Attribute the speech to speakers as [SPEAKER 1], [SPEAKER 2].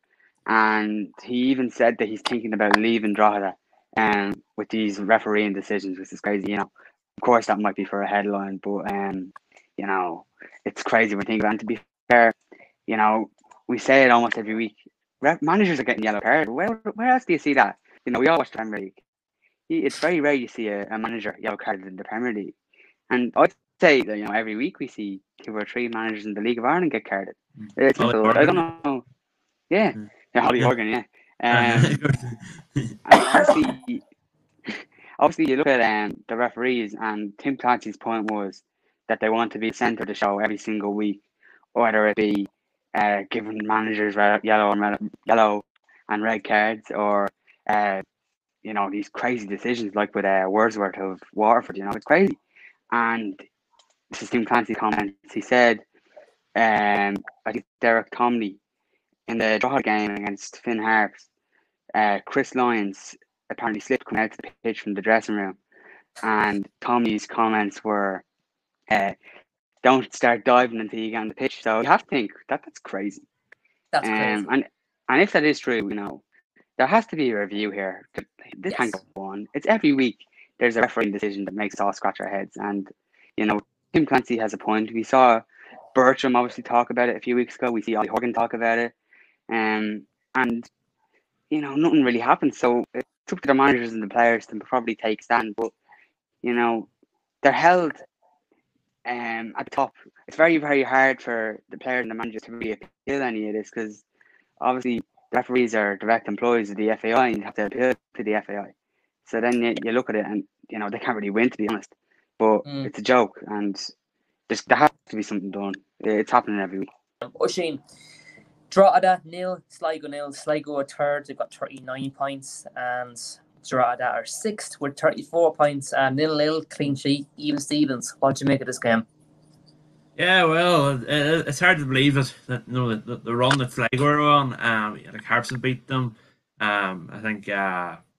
[SPEAKER 1] and he even said that he's thinking about leaving Drogheda um, with these refereeing decisions, which is crazy. You know, of course that might be for a headline, but um, you know, it's crazy when thinking about. And to be fair, you know, we say it almost every week. Managers are getting yellow card. Where where else do you see that? You know, we all watch the Premier League. It's very rare you see a, a manager yellow carded in the Premier League. And I'd say that you know every week we see two or three managers in the League of Ireland get carded.
[SPEAKER 2] Mm.
[SPEAKER 1] It's I don't know. Yeah, mm. yeah, Ollie Horgan, yeah. Um, obviously, obviously, you look at um, the referees, and Tim Clancy's point was that they want to be centre of the show every single week, whether it be uh, giving managers red, yellow and red, yellow and red cards, or uh, you know these crazy decisions like with uh, Wordsworth of Waterford. You know, it's crazy. And this is Tim Clancy's comments. He said, um, I think Derek Tomney in the draw game against Finn Harps, uh, Chris Lyons apparently slipped coming out to the pitch from the dressing room, and Tomney's comments were, uh, "Don't start diving until you get on the pitch." So you have to think that that's crazy.
[SPEAKER 3] That's crazy.
[SPEAKER 1] Um, and and if that is true, you know, there has to be a review here. This can't go on. It's every week there's a refereeing decision that makes us all scratch our heads. And you know, Tim Clancy has a point. We saw Bircham obviously talk about it a few weeks ago. We see Ollie Horgan talk about it, um, and you know, nothing really happened. So it's up to the managers and the players to probably take stand. But you know, they're held um, at the top. It's very, very hard for the players and the managers to really appeal any of this because obviously referees are direct employees of the FAI and you have to appeal to the FAI. So then you, you look at it and you know they can't really win to be honest. But
[SPEAKER 3] Mm.
[SPEAKER 1] it's a joke and there's, there has to be something done. It's happening every week.
[SPEAKER 3] Oisin, Drogheda nil, Sligo nil. Sligo are third, they've got 39 points, and Drogheda are sixth with 34 points. Um, nil nil, clean sheet, even Stevens. What do you make of this game?
[SPEAKER 2] Yeah, well, it, it- it's hard to believe that, that you know the, the, the run that Sligo are on. Um, yeah, the Harps have beat them. Um, I think uh,